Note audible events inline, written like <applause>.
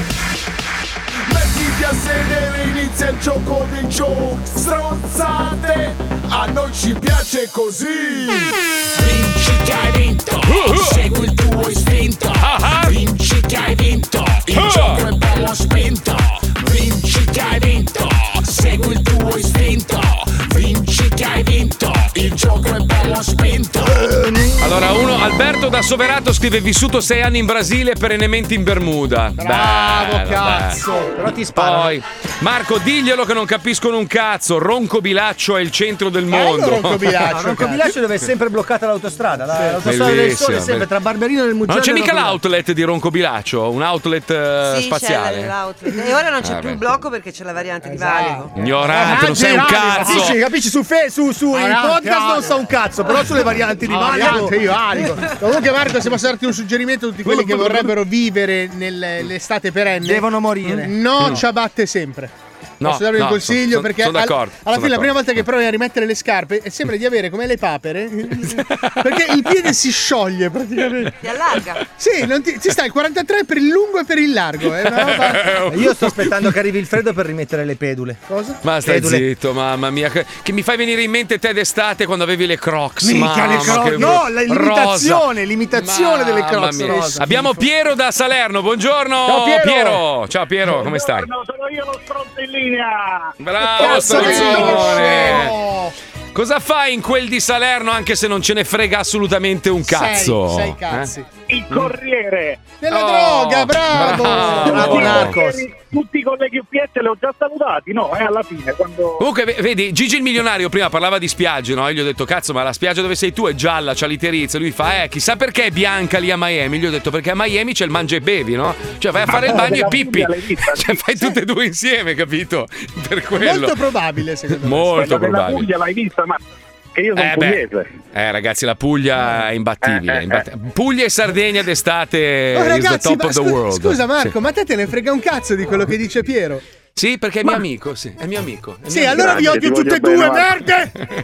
Mettiti a sedere, inizia il gioco dei giochi Stronzate, a noi ci piace così Vinci che hai vinto, segui il tuo istinto Vinci che hai vinto, il gioco è bello spinto Vinci che hai vinto, segui il tuo istinto Vinci che hai vinto, il gioco è bello spinto Allora, uno, Alberto da Soverato scrive: Vissuto sei anni in Brasile, perennemente in Bermuda. Bravo, Bello, cazzo. bello. Però ti sparo. Poi, Marco, diglielo che non capiscono un cazzo. Ronco Bilaccio è il centro del mondo. Cioè, <laughs> Bello <laughs> Ronco Bilaccio, Ronco Bilaccio dove è sempre bloccata l'autostrada. La- l'autostrada del Bellissimo, sole è sempre bello. tra Barberino e il Ma Mugello. non c'è e mica Ronco l'outlet di Ronco Bilaccio, un outlet eh, Sì, spaziale. c'è l'outlet. E ora non c'è Eh, Ah, più beh. il blocco perché c'è la variante Esatto. di valico. Ignorante, non sei un cazzo. Ah, Capisci, capisci? Su, fe- su, su il Variante, podcast non variante. so un cazzo, però sulle varianti di Ah, No, Mario. variante, io <laughs> alico. Comunque, Marco, se posso darti un suggerimento a tutti quelli che vorrebbero vivere nell'estate perenne, Devono morire. No, No. ciabatte sempre. Mm. No, posso darvi no, un consiglio son- perché son al- d'accordo, son alla fine la prima d'accordo. volta che provi a rimettere le scarpe sembra di avere come le papere <laughs> perché il piede si scioglie praticamente. <laughs> Ti allarga. Sì, non ti, ci sta il 43 per il lungo e per il largo. eh, È una roba- Eh, Io sto aspettando che arrivi il freddo per rimettere le pedule. Cosa? Ma stai Pedule. zitto, mamma mia. Che che mi fai venire in mente te d'estate quando avevi le crocs. Minchia, mamma, le Crocs. che No, brutto. la limitazione, Rosa. limitazione delle Crocs, Mamma mia. rosa. Abbiamo Piero da Salerno, buongiorno. Ciao, Piero. Ciao Piero, come stai? Sono io lo stronzo in linea. Bravo, Cazzo di stronzone. stronzo. Cosa fai in quel di Salerno anche se non ce ne frega assolutamente un cazzo? Sei- sei Eh? cazzi. Il corriere. Della Oh, droga, bravo. bravo. Bravo, Narcos. Tutti i colleghi UPS li ho già salutati, no? E alla fine, quando... Comunque, ve- vedi, Gigi il milionario prima parlava di spiagge, no? E gli ho detto, cazzo, ma la spiaggia dove sei tu è gialla, c'ha l'iterizia. Lui fa, eh, chissà perché è bianca lì a Miami. Gli ho detto, perché a Miami c'è il mangia e bevi, no? Cioè, vai a fare il bagno e pippi. Cioè, fai tutte e due insieme, capito? Per <laughs> quello. Molto probabile, secondo me. Molto Quella della probabile. Puglia l'hai vista, ma... Che io sono Eh, beh. pugliese. Eh, ragazzi, la Puglia è imbattibile. Eh, eh, eh. imbatt- Puglia e Sardegna d'estate Oh, is ragazzi, eh, the top ma of the scu- world. scusa Marco, Sì. ma te te ne frega un cazzo di quello che dice Piero? Sì, perché è mio amico, sì, è mio amico. è Sì, mio allora vi amico. odio tutte e due, merde!